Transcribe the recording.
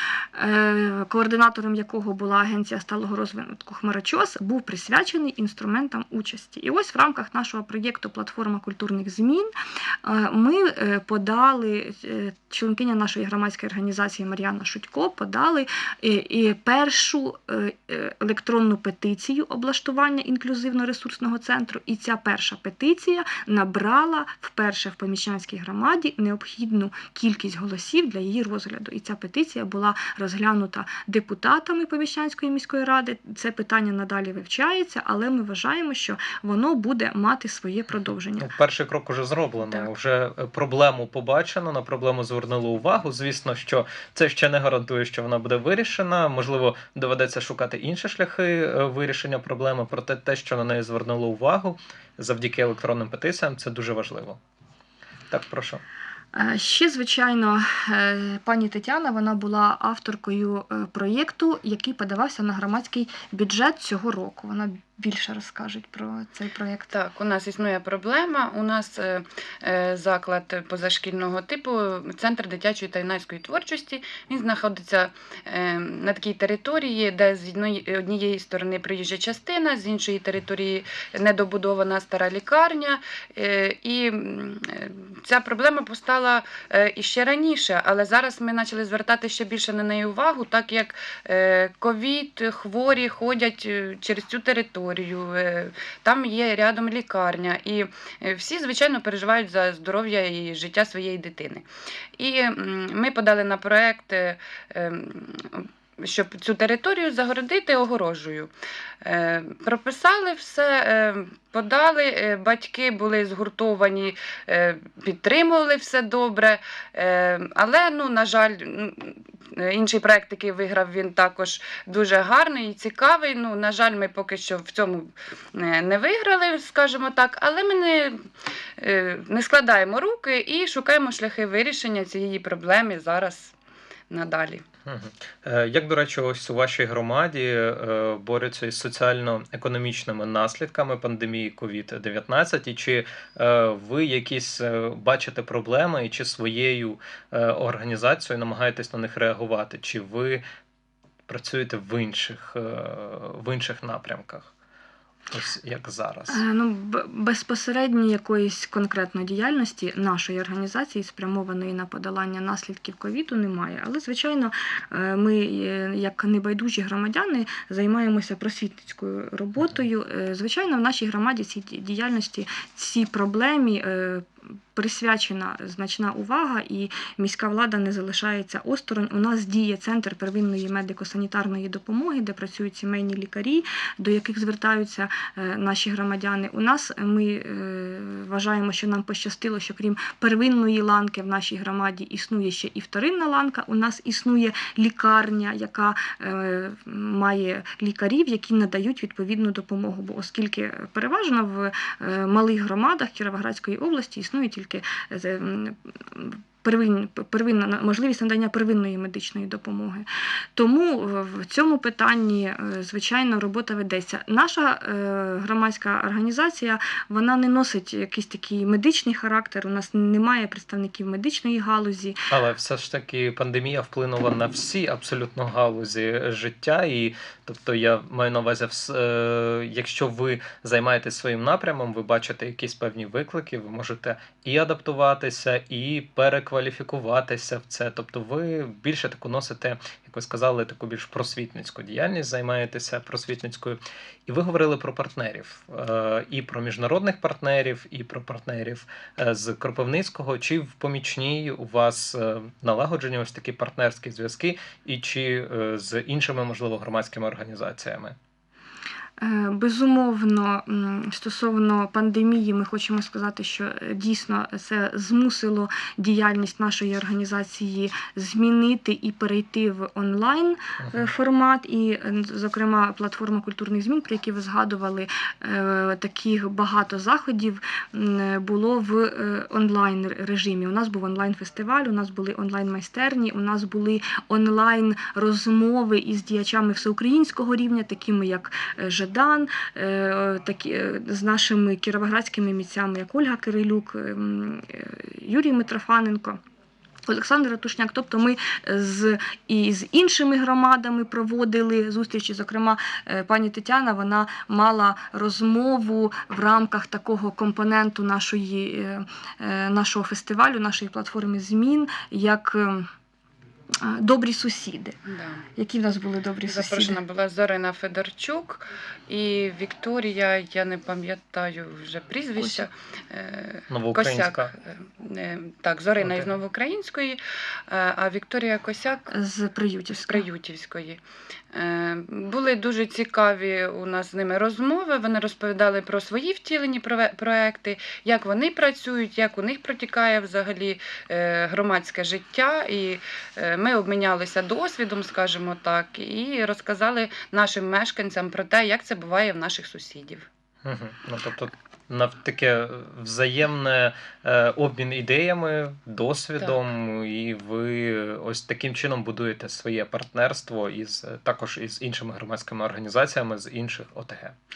е, координатором якого була агенція сталого розвитку Хмарочос, був присвячений інструментам участі. І ось в рамках нашого проєкту Платформа культурних змін е, ми е, подали, е, членкиня нашої громадської організації Мар'яна Шутько подали першу електронну петицію облаштування інклюзивно-ресурсного центру. І ця перша петиція набрала вперше в помічнянській громаді необхідну кількість голосів для її розгляду. І ця петиція була розглянута депутатами Поміщанської міської ради. Це питання надалі вивчається, але ми вважаємо, що воно буде мати своє продовження. Ну, перший крок уже зроблено. Так. Вже е, проблему побачено, на проблему звернули увагу. Звісно, що це ще не гарантує, що вона буде вирішена. Можливо, доведеться шукати інші шляхи е, вирішення проблеми. Проте те, що на неї звернули увагу завдяки електронним петиціям, це дуже важливо. Так, прошу. Е, Ще, звичайно, пані Тетяна вона була авторкою проєкту, який подавався на громадський бюджет цього року. Вона більше розкаже про цей проєкт. Так, у нас існує проблема. У нас е, е, заклад позашкільного типу, центр дитячої та юнацької творчості. Він знаходиться е, на такій території, де з однієї сторони приїжджа частина, з іншої території недобудована стара лікарня. І ця проблема постала іще раніше, але зараз ми почали звертати ще більше на неї увагу, так як ковід, хворі ходять через цю територію. Е, Там є рядом лікарня, і е, всі, звичайно, переживають за здоров'я і життя своєї дитини. І ми подали на проект. Щоб цю територію загородити огорожею. Е, прописали все, е, подали, е, батьки були згуртовані, підтримували все добре. Але, ну, на жаль, інший проект, який виграв, він також дуже гарний і цікавий. Ну, на жаль, ми поки що в цьому не виграли, скажімо так, але ми не, не складаємо руки і шукаємо шляхи вирішення цієї проблеми зараз надалі. Е, Як, до речі, ось у вашій громаді е, борються із соціально-економічними наслідками пандемії COVID-19, і чи е, ви якісь бачите проблеми, і чи своєю організацією намагаєтесь на них реагувати, чи ви працюєте в інших, в інших напрямках? Ось як зараз. Е, Ну, безпосередньо якоїсь конкретної діяльності нашої організації, спрямованої на подолання наслідків ковіду, немає. Але, звичайно, е, ми, е, як небайдужі громадяни, займаємося просвітницькою роботою. Звичайно, в нашій громаді цій діяльності цій проблемі. Е, Присвячена значна увага, і міська влада не залишається осторонь. У нас діє центр первинної медико-санітарної допомоги, де працюють сімейні лікарі, до яких звертаються е, наші громадяни. У нас ми е, вважаємо, що нам пощастило, що крім первинної ланки в нашій громаді існує ще і вторинна ланка. У нас існує лікарня, яка е, має лікарів, які надають відповідну допомогу. Бо оскільки переважно в е, малих громадах Кіровоградської області існує тільки е, первин- первинна можливість надання первинної медичної допомоги. Тому в цьому питанні, е, звичайно, робота ведеться. Наша е, громадська організація вона не носить якийсь такий медичний характер. У нас немає представників медичної галузі. Але все ж таки пандемія вплинула на всі абсолютно галузі життя. І тобто я маю на увазі, е, якщо ви займаєтесь своїм напрямом, ви бачите якісь певні виклики, ви можете і адаптуватися, і перекваліфікуватися в це. Тобто, ви більше таку носите, як ви сказали, таку більш просвітницьку діяльність, займаєтеся просвітницькою. І ви говорили про партнерів е, і про міжнародних партнерів, і про партнерів е, з Кропивницького. Чи в помічній у вас е, налагоджені ось такі партнерські зв'язки, і чи з іншими, можливо, громадськими організаціями? Е, Безумовно, стосовно пандемії, ми хочемо сказати, що е, дійсно це змусило діяльність нашої організації змінити і перейти в онлайн е, формат. І, зокрема, платформа культурних змін, про які ви згадували, таких багато заходів було в онлайн режимі. У нас був онлайн фестиваль, у нас були онлайн майстерні, у нас були онлайн розмови із діячами всеукраїнського рівня, такими як е, Жадан, е, такі, е, з нашими кіровоградськими митцями, як Ольга Кирилюк, ем, е, Юрій Митрофаненко. Олександр Ратушняк, тобто ми з і з іншими громадами проводили зустрічі. Зокрема, пані Тетяна вона мала розмову в рамках такого компоненту нашої, нашого фестивалю, нашої платформи змін, як е, е, добрі сусіди. Да. Які в нас були добрі сусіди? Запрошена була Зорина Федорчук і Вікторія, я не пам'ятаю вже прізвища. е, Новоукраїнська. Косяк. е, е, Так, Зорина із Новоукраїнської, а Вікторія Косяк з. Приютівської. Е, Були дуже цікаві у нас з ними розмови. Вони розповідали про свої втілені проекти, як вони працюють, як у них протікає взагалі громадське життя. І ми обмінялися досвідом, скажімо так, і розказали нашим мешканцям про те, як це буває в наших сусідів. Угу. Ну, тобто, на таке взаємне е, обмін ідеями, досвідом, і ви ось таким чином будуєте своє партнерство із е, також із іншими громадськими організаціями з інших ОТГ.